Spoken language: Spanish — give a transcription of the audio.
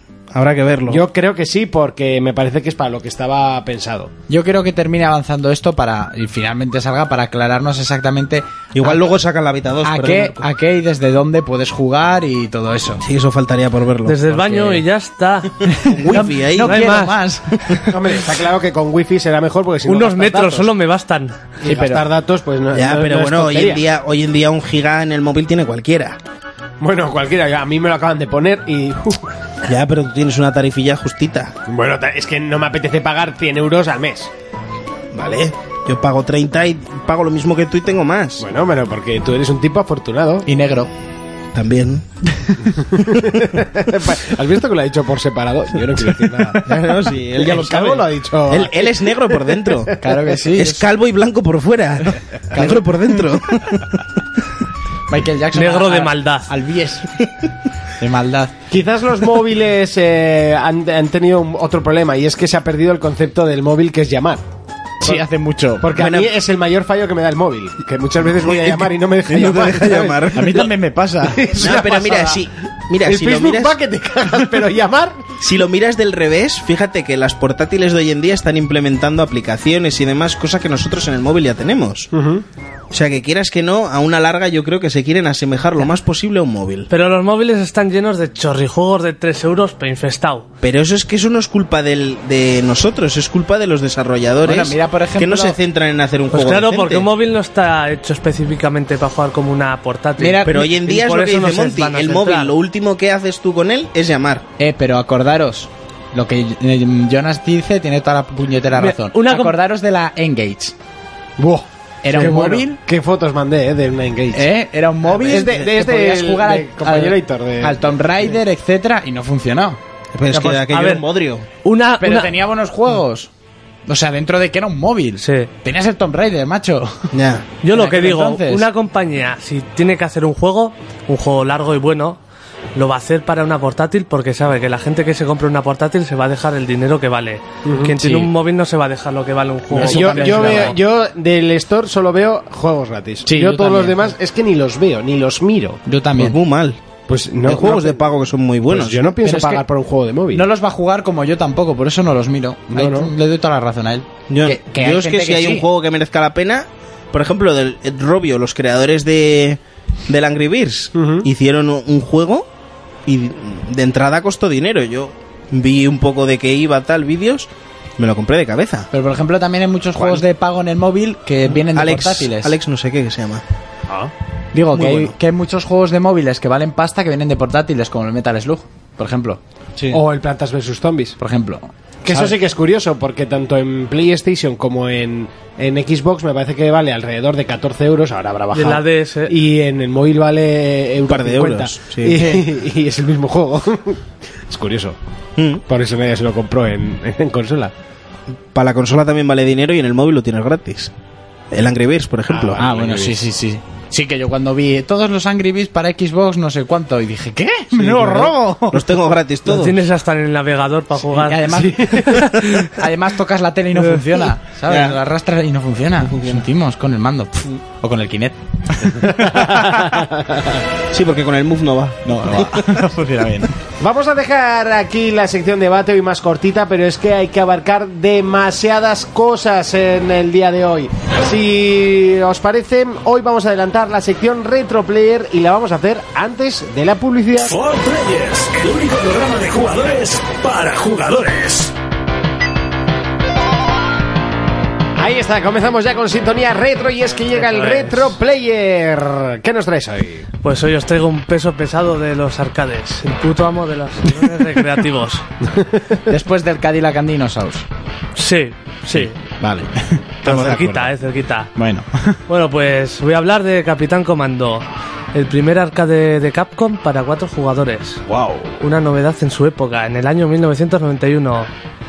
habrá que verlo. Yo creo que sí, porque me parece que es para lo que estaba pensado. Yo quiero que termine avanzando esto para y finalmente salga para aclararnos exactamente Igual a- luego sacan la Vita 2. a pero qué, no- a qué y desde dónde puedes jugar y todo eso. Sí, eso faltaría por verlo. Desde el baño y ya está. Wifi ahí. No, No hay quiero más. Hombre, está claro que con wifi será mejor porque si no Unos gastas metros datos. solo me bastan. Y gastar datos, pues no. Ya, no- pero no es bueno, hoy en, tontería. día, hoy en día un giga en el móvil tiene cualquiera. Bueno, cualquiera, a mí me lo acaban de poner y. uh, Ya, pero tú tienes una tarifilla justita, Bueno, ta- es que no me apetece pagar 100 euros al mes. ¿vale? Yo pago 30 y pago lo mismo que tú y tengo más. Bueno, pero porque tú eres un tipo afortunado. Y negro. También. ¿Has visto que lo ha dicho por separado? Yo no quiero decir nada. Claro, sí, él ya El lo sabe. calvo lo ha dicho. Él, él es negro por dentro. Claro que sí. Es calvo y blanco por fuera. Negro por dentro. Michael Jackson. Negro a- de a- maldad. Al bies. De maldad. Quizás los móviles eh, han, han tenido un- otro problema y es que se ha perdido el concepto del móvil que es llamar. Sí, hace mucho. Porque Bueno. a mí es el mayor fallo que me da el móvil. Que muchas veces voy a llamar y no me deja llamar. ¿sabes? A mí también me pasa. Es No, una pero mira, pasada. sí. Mira, el si lo Facebook miras... va que te cagas, pero llamar. Si lo miras del revés, fíjate que las portátiles de hoy en día están implementando aplicaciones y demás, cosa que nosotros en el móvil ya tenemos. O sea, que quieras que no, a una larga yo creo que se quieren asemejar lo más posible a un móvil. Pero los móviles están llenos de chorrijuegos de 3 euros, pero infestado. Pero eso es que eso no es culpa del- de nosotros, es culpa de los desarrolladores Bueno, mira, por ejemplo- que no se centran en hacer un Pues juego claro, decente. porque un móvil no está hecho específicamente para jugar como una portátil. Mira, Pero hoy en Y día es por lo que eso dice nos Monty, van a el centrar. móvil lo último que haces tú con él es llamar. Eh, pero acordaros. Lo que eh, Jonas dice tiene toda la puñetera Mira, razón. una com- acordaros de la Engage. Buah, Era qué un bueno. móvil. Qué fotos mandé eh, de una Engage. ¿Eh? Era un móvil. Es de- de- que es podías del- jugar del compañero Hitor, de- al Tomb Raider, etcétera, y no funcionó. Pero es Ya, que pues, aquello a era ver. un bodrio. Una, Pero una- tenía buenos juegos. O sea, dentro de que era un móvil. Sí. Tenías el Tomb Raider, macho. Ya. Yo En lo que aquel digo, entonces. una compañía, si tiene que hacer un juego, un juego largo y bueno, lo va a hacer para una portátil porque sabe que la gente que se compra una portátil se va a dejar el dinero que vale. Quien sí. tiene un móvil no se va a dejar lo que vale un juego. Eso Yo, también yo es veo- verdad. yo del store solo veo juegos gratis. Sí, yo, yo todos los también. demás es que ni los veo, ni los miro. Yo Pues también. muy mal. Pues Hay juegos de Pues pago que son muy Bueno, buenos. yo no pienso pero es que- pagar por un juego de móvil. No los va a jugar como yo tampoco, por eso no los miro. No, Ahí no. Le doy toda la razón a él. Yo, Que- que yo hay es que gente si que hay sí. un juego que merezca la pena, por ejemplo, del Ed Robio, los creadores de del Angry Birds, Ujú. hicieron un- un juego y de entrada costó dinero. Yo vi un poco de que iba tal vídeos, me lo compré de cabeza. Pero por ejemplo, también hay muchos juegos de pago en el móvil que vienen de Alex, portátiles. Alex no sé qué que se llama. Digo Muy que, hay, bueno. que hay muchos juegos de móviles que valen pasta que vienen de portátiles, como el Metal Slug, por ejemplo. O el Plantas vs. Zombies. Por ejemplo. Que eso ¿sabes? sí que es curioso, porque tanto en PlayStation como en, en Xbox me parece que vale alrededor de 14 euros, ahora habrá Y bajado. el ADS. Y en el móvil vale un par de euros, sí. Y, y es el mismo juego. es curioso. Mm. Por eso nadie se lo compró en, en consola. Para la consola también vale dinero y en el móvil lo tienes gratis. El Angry Birds, por ejemplo. Ah, bueno, sí, sí, sí. Sí que yo cuando vi todos los Angry Birds para Xbox no sé cuánto y dije, ¿qué? ¡Me lo robo! Los tengo gratis Lo todos. tienes hasta en el navegador para Y jugar. además, Sí. además tocas la tele y no funciona, ¿sabes? Ya. La arrastras y no funciona. Sentimos con el mando. Pff, O con el Kinect. Sí, porque con el Move no va. No, no, va, no funciona bien. Vamos a dejar aquí la sección debate hoy más cortita, pero es que hay que abarcar demasiadas cosas en el día de hoy. Si os parece, hoy vamos a adelantar la sección Retro Player y la vamos a hacer antes de la publicidad. For Players, el único programa de jugadores para jugadores. Ahí está, comenzamos ya con sintonía retro y es que llega el Eso es. Retro Player. ¿Qué nos traes hoy? Pues hoy os traigo un peso pesado de los arcades. El puto amo de los salones recreativos. Después del Cadillac and Dinosaurs. Sí, sí. Vale. Pero cerquita, eh, cerquita. Bueno. Bueno, pues voy a hablar de Capitán Comando, el primer arcade de Capcom para cuatro jugadores. Wow. Una novedad en su época, en el año 1991.